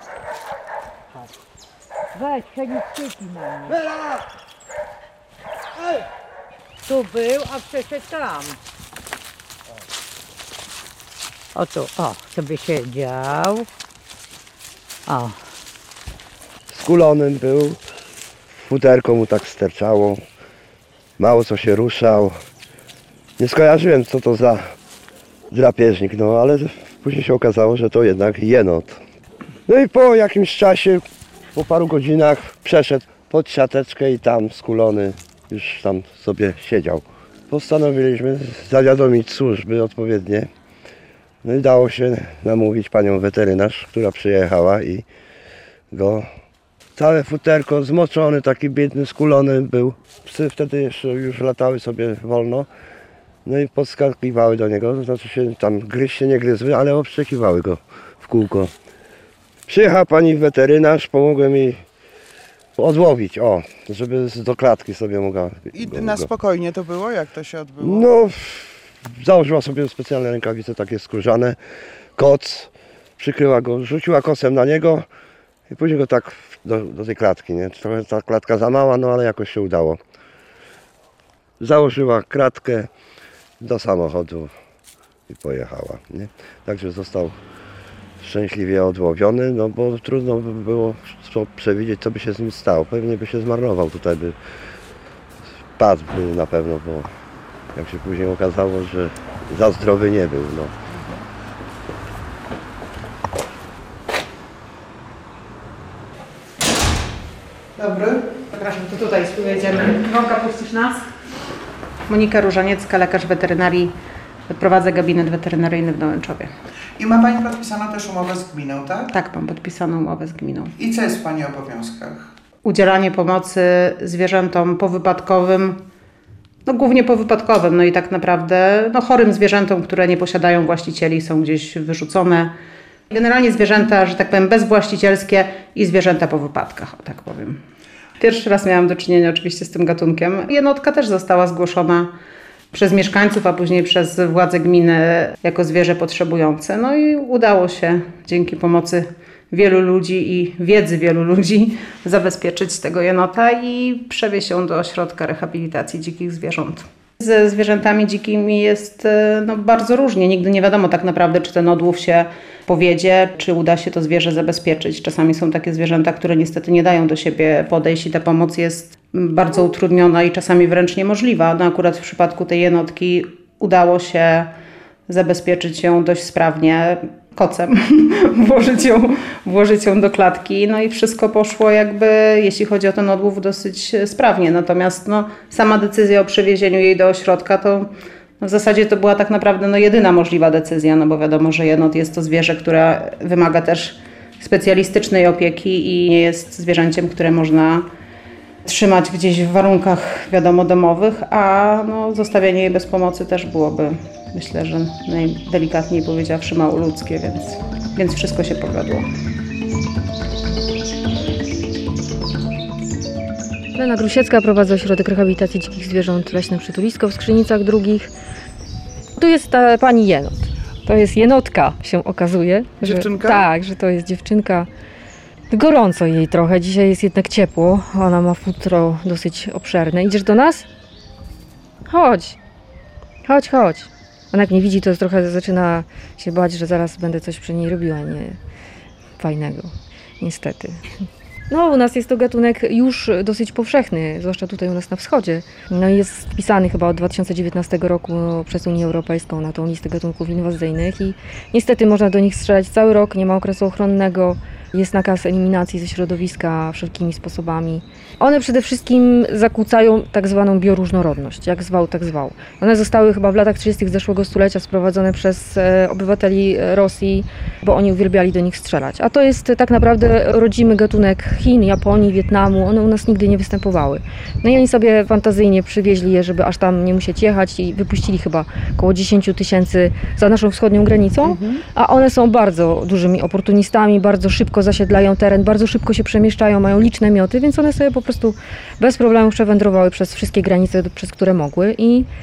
Na mnie. Ej! Tu był, a przeszedł tam. O tu, o, sobie siedział. O, Skulonym był, futerko mu tak sterczało, mało co się ruszał. Nie skojarzyłem co to za drapieżnik, no ale później się okazało, że to jednak jenot. No i po jakimś czasie, po paru godzinach przeszedł pod siateczkę i tam skulony już tam sobie siedział. Postanowiliśmy zawiadomić służby odpowiednie. No i dało się namówić panią weterynarz, która przyjechała i go całe futerko zmoczony, taki biedny, skulony był. Psy wtedy jeszcze już latały sobie wolno. No i podskakiwały do niego, znaczy się tam gryźć się nie gryzły, ale obszczekiwały go w kółko. Przyjechała pani weterynarz, pomogłem jej odłowić, o, żeby do klatki sobie mogła. I go- na go- spokojnie to było? Jak to się odbyło? no, założyła sobie specjalne rękawice takie skórzane, koc, przykryła go, rzuciła kosem na niego i później go tak do, do tej klatki, nie? Trochę ta klatka za mała, no ale jakoś się udało. Założyła kratkę do samochodu i pojechała, nie? Także został szczęśliwie odłowiony, no bo trudno by było przewidzieć, co by się z nim stało. Pewnie by się zmarnował tutaj, by padł by na pewno, bo jak się później okazało, że za zdrowy nie był. No. Dobry. Przepraszam, to tutaj jedziemy. Iwonka, puścisz nas? Monika Różaniecka, lekarz weterynarii. Prowadzę gabinet weterynaryjny w Dołęczowie. I ma Pani podpisaną też umowę z gminą, tak? Tak, mam podpisaną umowę z gminą. I co jest w Pani obowiązkach? Udzielanie pomocy zwierzętom powypadkowym, no głównie powypadkowym, no i tak naprawdę no, chorym zwierzętom, które nie posiadają właścicieli, są gdzieś wyrzucone. Generalnie zwierzęta, że tak powiem, bezwłaścicielskie i zwierzęta po wypadkach, o tak powiem. Pierwszy raz miałam do czynienia oczywiście z tym gatunkiem. Jednotka też została zgłoszona przez mieszkańców, a później przez władze gminy jako zwierzę potrzebujące. No i udało się dzięki pomocy wielu ludzi i wiedzy wielu ludzi zabezpieczyć tego jenota i przewieźć ją do ośrodka rehabilitacji dzikich zwierząt. Ze zwierzętami dzikimi jest e, no, bardzo różnie. Nigdy nie wiadomo tak naprawdę, czy ten odłów się powiedzie, czy uda się to zwierzę zabezpieczyć. Czasami są takie zwierzęta, które niestety nie dają do siebie podejść i ta pomoc jest mm, bardzo utrudniona i czasami wręcz niemożliwa. No akurat w przypadku tej jenotki udało się zabezpieczyć ją dość sprawnie kocem, włożyć ją, włożyć ją do klatki, no i wszystko poszło jakby, jeśli chodzi o ten odłów, dosyć sprawnie. Natomiast no, sama decyzja o przewiezieniu jej do ośrodka to no, w zasadzie to była tak naprawdę no, jedyna możliwa decyzja, no bo wiadomo, że jenot jest to zwierzę, które wymaga też specjalistycznej opieki i nie jest zwierzęciem, które można trzymać gdzieś w warunkach, wiadomo, domowych, a no, zostawianie jej bez pomocy też byłoby, myślę, że najdelikatniej powiedziawszy, mało ludzkie, więc, więc wszystko się powiodło. Lena Grusiecka prowadzę ośrodek rehabilitacji dzikich zwierząt Leśne Przytulisko w Skrzynicach Drugich. Tu jest ta pani jenot. To jest jenotka, się okazuje. że- Dziewczynka? Tak, że to jest dziewczynka. Gorąco jej trochę, dzisiaj jest jednak ciepło. Ona ma futro dosyć obszerne. Idziesz do nas? Chodź. Chodź, chodź. Ona jak mnie widzi, to trochę zaczyna się bać, że zaraz będę coś przy niej robiła nie fajnego. Niestety. No, u nas jest to gatunek już dosyć powszechny, zwłaszcza tutaj u nas na wschodzie. No jest wpisany chyba od 2019 roku przez Unię Europejską na tą listę gatunków inwazyjnych i niestety można do nich strzelać cały rok, nie ma okresu ochronnego, jest nakaz eliminacji ze środowiska wszelkimi sposobami. One przede wszystkim zakłócają tak zwaną bioróżnorodność, jak zwał, tak zwał. One zostały chyba w latach 30. zeszłego stulecia sprowadzone przez e, obywateli Rosji, bo oni uwielbiali do nich strzelać. A to jest tak naprawdę rodzimy gatunek Chin, Japonii, Wietnamu. One u nas nigdy nie występowały. No i oni sobie fantazyjnie przywieźli je, żeby aż tam nie musieć jechać i wypuścili chyba około 10 tysięcy za naszą wschodnią granicą, a one są bardzo dużymi oportunistami, bardzo szybko zasiedlają teren, bardzo szybko się przemieszczają, mają liczne mioty, więc one sobie po prostu bez problemu przewędrowały przez wszystkie granice, przez które mogły i